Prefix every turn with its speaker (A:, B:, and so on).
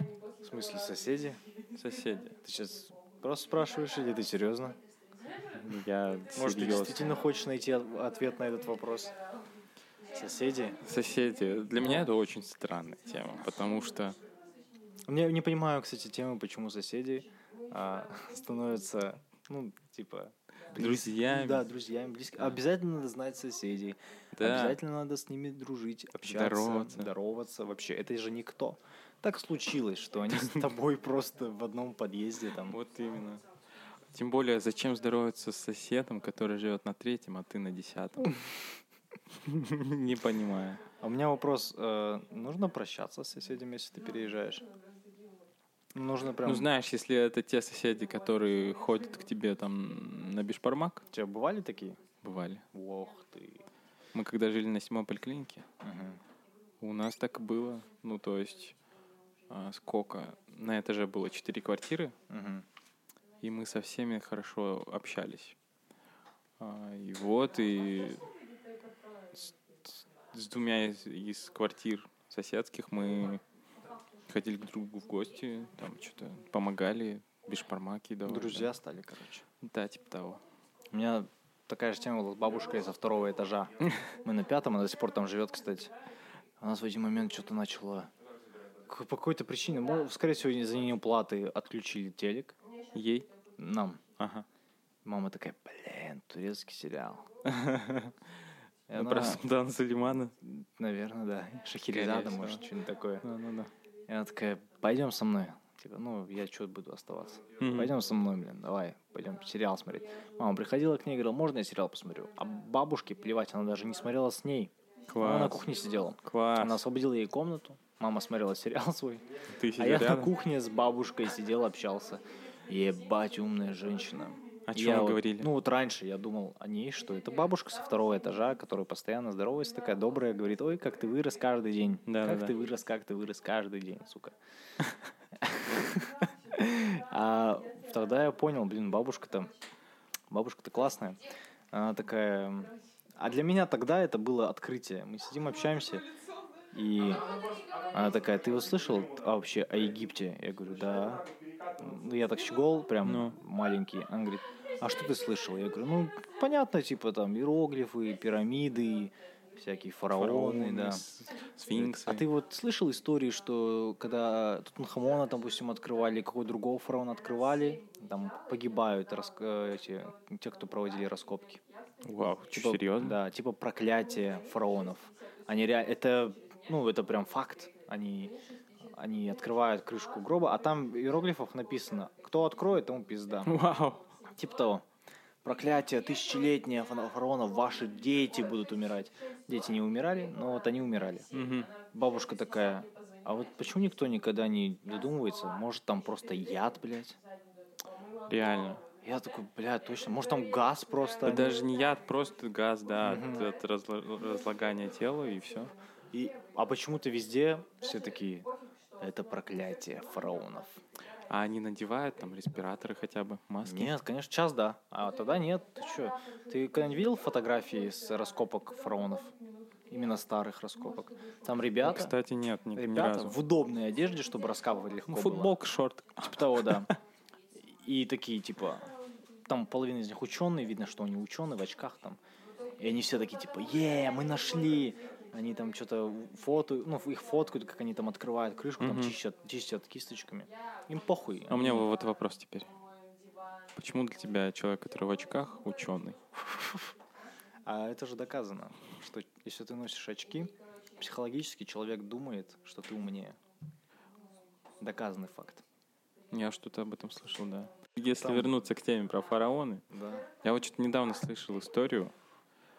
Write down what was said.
A: В смысле, соседи?
B: Соседи.
A: Ты сейчас просто спрашиваешь или ты серьезно?
B: Я
A: Может, ты
B: серьёзно.
A: действительно хочешь найти от- ответ на этот вопрос? Соседи?
B: Соседи. Для меня это очень странная тема, потому что
A: Я не понимаю, кстати, тему, почему соседи а, становятся, ну, типа... близ-
B: друзьями,
A: Да, друзьями, близко. Обязательно надо знать соседей.
B: Да.
A: Обязательно надо с ними дружить, общаться,
B: Здороваться.
A: здороваться вообще. Это же никто. Так случилось, что они с тобой просто в одном подъезде там.
B: Вот именно. Тем более, зачем здороваться с соседом, который живет на третьем, а ты на десятом? Не понимаю. Ну,
A: А у меня вопрос, э, нужно прощаться с соседями, если ты переезжаешь? Ну, Нужно прям...
B: Ну, знаешь, если это те соседи, которые ходят к тебе там на бешпармак,
A: У тебя бывали такие?
B: бывали.
A: Ох ты.
B: Мы когда жили на седьмой поликлинике, у нас так и было. Ну, то есть, а, сколько? На этаже было четыре квартиры,
A: Мгм.
B: и мы со всеми хорошо общались. А, И вот, и с, с двумя из, из квартир соседских мы ходили к другу в гости, там что-то помогали, бешпармаки давали.
A: Друзья стали, короче.
B: Да, типа того.
A: У меня такая же тема была с бабушкой со второго этажа. Мы на пятом, она до сих пор там живет, кстати. У нас в один момент что-то начало... К- По какой-то причине, мо- скорее всего, из-за неуплаты отключили телек
B: Ей?
A: нам.
B: Ага.
A: Мама такая, блин, турецкий сериал. И
B: Ну,
A: она-
B: Про Султана Сулеймана.
A: Наверное, да. Шахерезада,
B: Скорее
A: может,
B: всего.
A: что-нибудь такое.
B: Да-да-да.
A: И она такая, пойдем со мной. Типа, ну, я что буду оставаться.
B: Мгм.
A: Пойдем со мной, блин, давай, пойдем сериал смотреть. Мама приходила к ней и говорила, можно я сериал посмотрю? А бабушке плевать, она даже не смотрела с ней. Она на
B: Класс.
A: кухне сидела.
B: Класс.
A: Она освободила ей комнату, мама смотрела сериал свой,
B: Ты
A: а
B: сидел
A: я на
B: рядом?
A: кухне с бабушкой сидел, общался. Ебать, умная женщина.
B: О
A: Я
B: чем вы
A: вот-
B: говорили?
A: Ну вот раньше я думал о ней, что это бабушка со второго этажа, которая постоянно здоровается, такая добрая, говорит, ой, как ты вырос каждый день.
B: Да,
A: как
B: да,
A: ты
B: да.
A: вырос, как ты вырос каждый день, сука. А тогда я понял, блин, бабушка-то, бабушка-то классная. Она такая... м, А для меня тогда это было открытие. Мы сидим, общаемся, и она такая, ты вот слышал а, вообще о Египте? Я говорю, да. Ну, я так щегол, прям
B: Ну.
A: маленький. Она говорит, а что ты слышал? Я говорю, ну, понятно, типа там иероглифы, пирамиды, всякие фараоны,
B: Фараоны,
A: да.
B: с- Сфинксы.
A: А ты вот слышал истории, что когда Тутанхамона, допустим, открывали, какой другого фараона открывали, там погибают раск- э, эти, те, кто проводили раскопки.
B: Вау, чё,
A: Типа,
B: серьезно?
A: Да, типа проклятие фараонов. Они реально, это, ну, это прям факт. Они, они открывают крышку гроба, а там в иероглифах написано, кто откроет, тому пизда.
B: Вау.
A: Типа того. Проклятие тысячелетнее фана- фараонов, ваши дети будут умирать. Дети не умирали, но вот они умирали.
B: Мгм.
A: Бабушка такая, а вот почему никто никогда не додумывается? Может, там просто яд, блядь?
B: Реально.
A: Я такой, блядь, точно. Может, там газ просто?
B: Да
A: они-
B: даже не яд, просто газ, да, от-
A: Мгм.
B: от, разло- разлагания тела и все.
A: И, а почему-то везде все такие, это проклятие фараонов.
B: А они надевают там респираторы хотя бы, маски?
A: Нет, конечно, сейчас да, а тогда нет. Ты что? Ты когда-нибудь видел фотографии с раскопок фараонов? Именно старых раскопок. Там ребята,
B: Кстати, нет, ни, ни
A: ребята
B: разу.
A: в удобной одежде, чтобы раскапывать легко
B: Ну,
A: было.
B: футболка, шорт.
A: Типа того, да. И такие, типа, там половина из них ученые, видно, что они ученые в очках там. И они все такие, типа, е, мы нашли. Они там что-то фото, ну, их фоткают, как они там открывают крышку, там
B: Мгм.
A: чистят, чистят кисточками. Им похуй.
B: А у меня вот вопрос теперь. Почему для тебя человек, который в очках, ученый?
A: А это же доказано, что если ты носишь очки, психологически человек думает, что ты умнее. Доказанный факт.
B: Я что-то об этом слышал, да. Если
A: Там-
B: вернуться к теме про фараоны,
A: Да.
B: я вот что-то недавно слышал историю.